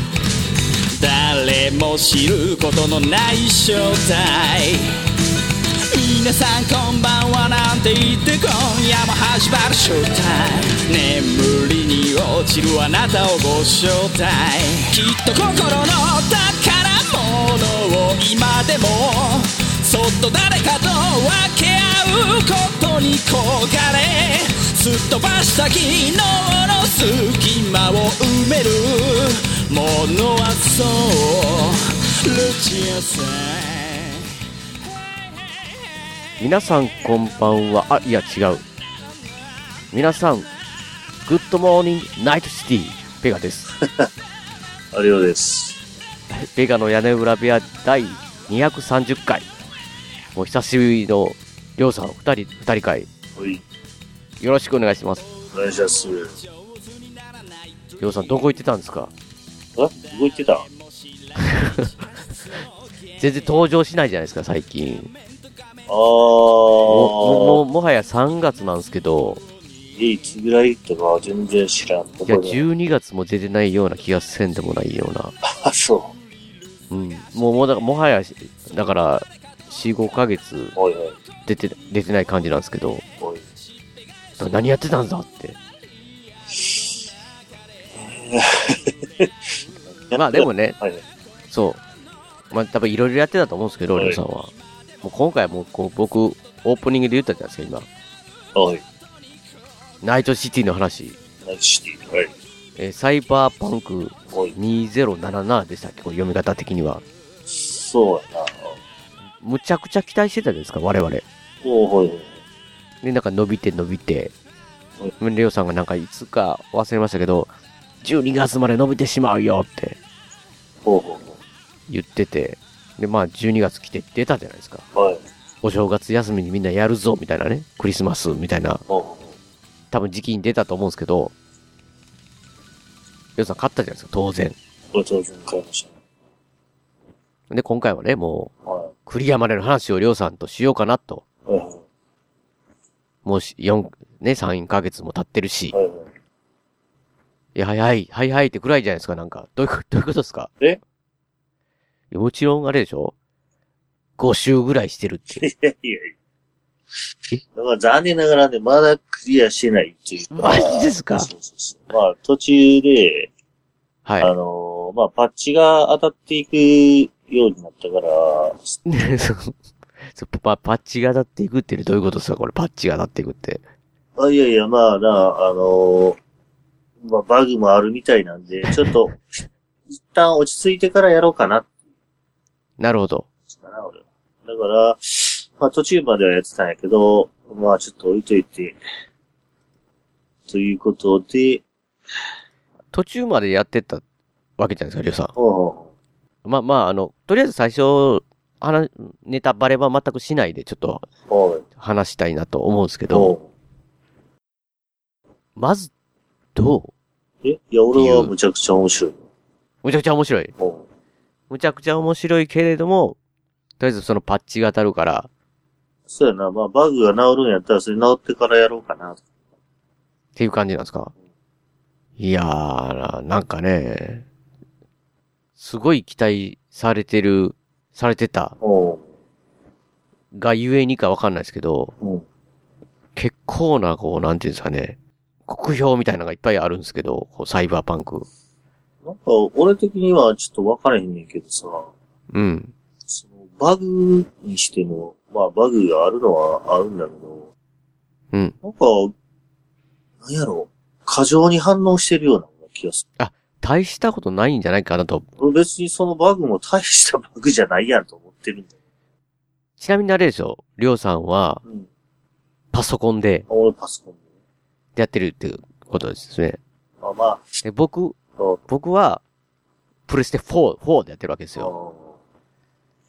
誰も知ることのない正体。皆さんこんばんはなんて言って今夜も始まるショータイム眠りに落ちるあなたをご招待。きっと心の宝物を今でも。そっと誰かと分け合うことに焦がれすっ飛ばした昨日の隙間を埋めるものはそうルチアさん皆さんこんばんは。あ、いや違う。皆さん、グッドモーニングナイトシティ、ペガです。ありがとうです。ペガの屋根裏部屋第230回。もう久しぶりの、りょうさん二人、二人会。はい。よろしくお願いします。お願いします。りょうさんどこ行ってたんですか？あ動いてた？全然登場しないじゃないですか、最近。あもももはや3月なんですけど、え、いつぐらいとかは全然知らん。いや、どこで12月も出てないような気がせんでもないような。あ、そうん。もう、もうだから、もはや、だから、4、5ヶ月。出て、出てない感じなんですけど。何やってたんだって。まあでもね、はい。そう。まあ多分いろいろやってたと思うんですけど、はいりょうさんは。もう今回はもうこう僕、オープニングで言ったじゃないですか、今。おい。ナイトシティの話。ナイトシティ。はい。えーサイバーパンクおい。2077でしたっけ？これ読み方的には。そうやな。むちゃくちゃ期待してたじゃないですか、我々。おうおい。で、なんか伸びて伸びて、レオさんがなんかいつか忘れましたけど、12月まで伸びてしまうよってほうほうほ言ってて、で、まあ12月来て出たじゃないですか。う。はい。お正月休みにみんなやるぞみたいなね、クリスマスみたいな、ほうほ多分時期に出たと思うんですけど、レオさん勝ったじゃないですか、当然。当然買いましで、今回はね、もう、た。はクリアまでの話をレオさんとしようかなと。い。はいはい。もうし4、ね、3ヶ月も経ってるし、はいはい。いや、早い、早いってくらいじゃないですか、なんか。どういうこと、どういうことですか？え？いやもちろんあれでしょ ?5 週ぐらいしてるって。いやいやいや。だから残念ながらね、まだクリアしてないっていうか。マジですか？そうそうそう。まあ途中で、はい。あのーまあパッチが当たっていくようになったから、そうそうパパッチが当たっていくってどういうことですか？これ、パッチが当たっていくって。あいやいや、まあな、あのーまあバグもあるみたいなんで、ちょっと、一旦落ち着いてからやろうかな、なるほど。かな、俺は。だから、まあ途中まではやってたんやけど、まあちょっと置いといて、ということで、途中までやってたわけじゃないですか、りょうさほん。まあまあ、あの、とりあえず最初、話、ネタバレは全くしないで、ちょっと話したいなと思うんですけど、ほまず、どう？う。え？いや、俺はむちゃくちゃ面白い。むちゃくちゃ面白い。ほむちゃくちゃ面白いけれども、とりあえずそのパッチが当たるから、う。そうやな、まあバグが治るんやったらそれ治ってからやろうかな。っていう感じなんですか？いやー、なんかね、すごい期待されてる、されてたほがゆえにかわかんないですけど。結構な、こう、なんていうんですかね、国評みたいなのがいっぱいあるんですけど、こうサイバーパンク。なんか、俺的にはちょっと分からへんねんけどさ、うん。そのバグにしても、まあバグがあるのはあるんだけど、うん。なんか、なんやろ、過剰に反応してるような気がす大したことないんじゃないかなと。別にそのバグも大したバグじゃないやんと思ってるんだよ。ちなみにあれでしょ、りょうさんはうん。パソコンで俺パソコンやってるっていうことですね。で。まあまあ、で僕、僕は、プレステ4、4でやってるわけですよ。